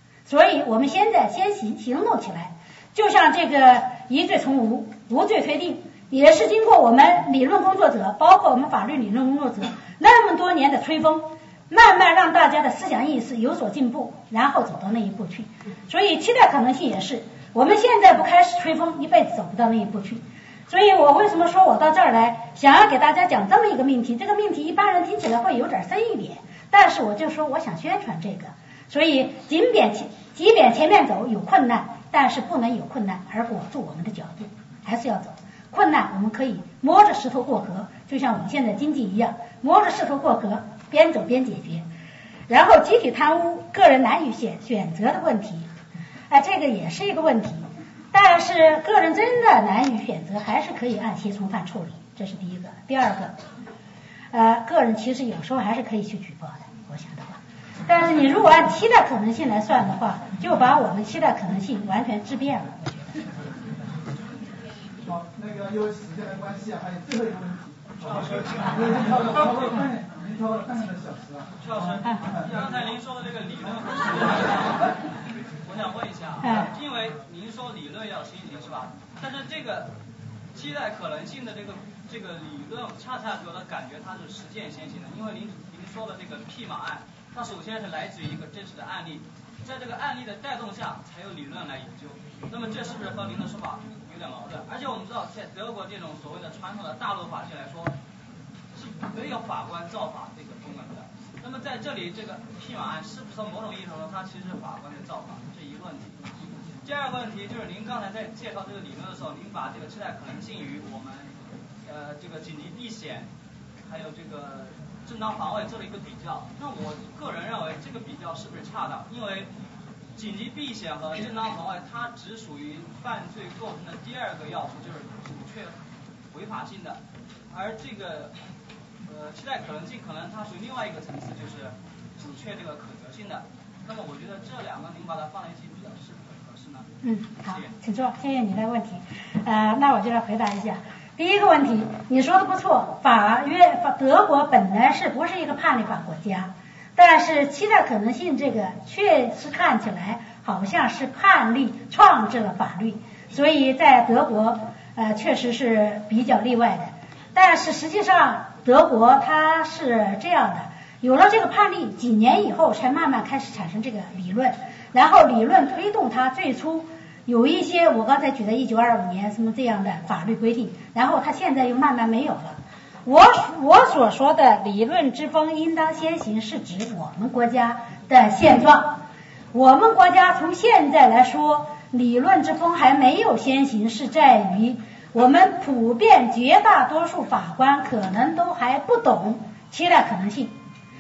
所以，我们现在先行行动起来。就像这个疑罪从无，无罪推定，也是经过我们理论工作者，包括我们法律理论工作者那么多年的吹风，慢慢让大家的思想意识有所进步，然后走到那一步去。所以，期待可能性也是，我们现在不开始吹风，一辈子走不到那一步去。所以我为什么说我到这儿来，想要给大家讲这么一个命题？这个命题一般人听起来会有点深一点。但是我就说，我想宣传这个，所以即便前即便前面走有困难，但是不能有困难而裹住我们的脚步，还是要走。困难我们可以摸着石头过河，就像我们现在经济一样，摸着石头过河，边走边解决。然后集体贪污，个人难以选选择的问题，哎，这个也是一个问题。但是个人真的难以选择，还是可以按胁从犯处理，这是第一个。第二个。呃，个人其实有时候还是可以去举报的，我想的话。但是你如果按期待可能性来算的话，就把我们期待可能性完全质变了。好，那个因为时间的关系啊，还有最后一个问题。已经超过超过半年，已经超过半个小时了。徐老师，刚才您说的这个理论，我想问一下，因为您说理论要先行是吧？但是这个期待可能性的这个这个理论，恰恰给我的感觉它是实践先行的，因为您您说的这个匹马案，它首先是来自于一个真实的案例，在这个案例的带动下，才有理论来研究。那么这是不是和您的说法有点矛盾？而且我们知道，在德国这种所谓的传统的大陆法系来说，是没有法官造法这个功能的。那么在这里，这个匹马案是不是从某种意义上说，它其实是法官的造法？问题。第二个问题就是，您刚才在介绍这个理论的时候，您把这个期待可能性与我们呃这个紧急避险，还有这个正当防卫做了一个比较。那我个人认为，这个比较是不是恰当？因为紧急避险和正当防卫，它只属于犯罪构成的第二个要素，就是阻却违法性的，而这个呃期待可能性，可能它属于另外一个层次，就是阻却这个可得性的。那么我觉得这两个您把它放在一起？嗯，好，请坐，谢谢你的问题。呃，那我就来回答一下。第一个问题，你说的不错，法院法德国本来是不是一个判例法国家？但是期待可能性这个确实看起来好像是判例创制了法律，所以在德国呃确实是比较例外的。但是实际上德国它是这样的，有了这个判例，几年以后才慢慢开始产生这个理论，然后理论推动它最初有一些我刚才举的1925年什么这样的法律规定，然后它现在又慢慢没有了。我我所说的理论之风应当先行，是指我们国家的现状。我们国家从现在来说，理论之风还没有先行，是在于我们普遍绝大多数法官可能都还不懂期待可能性。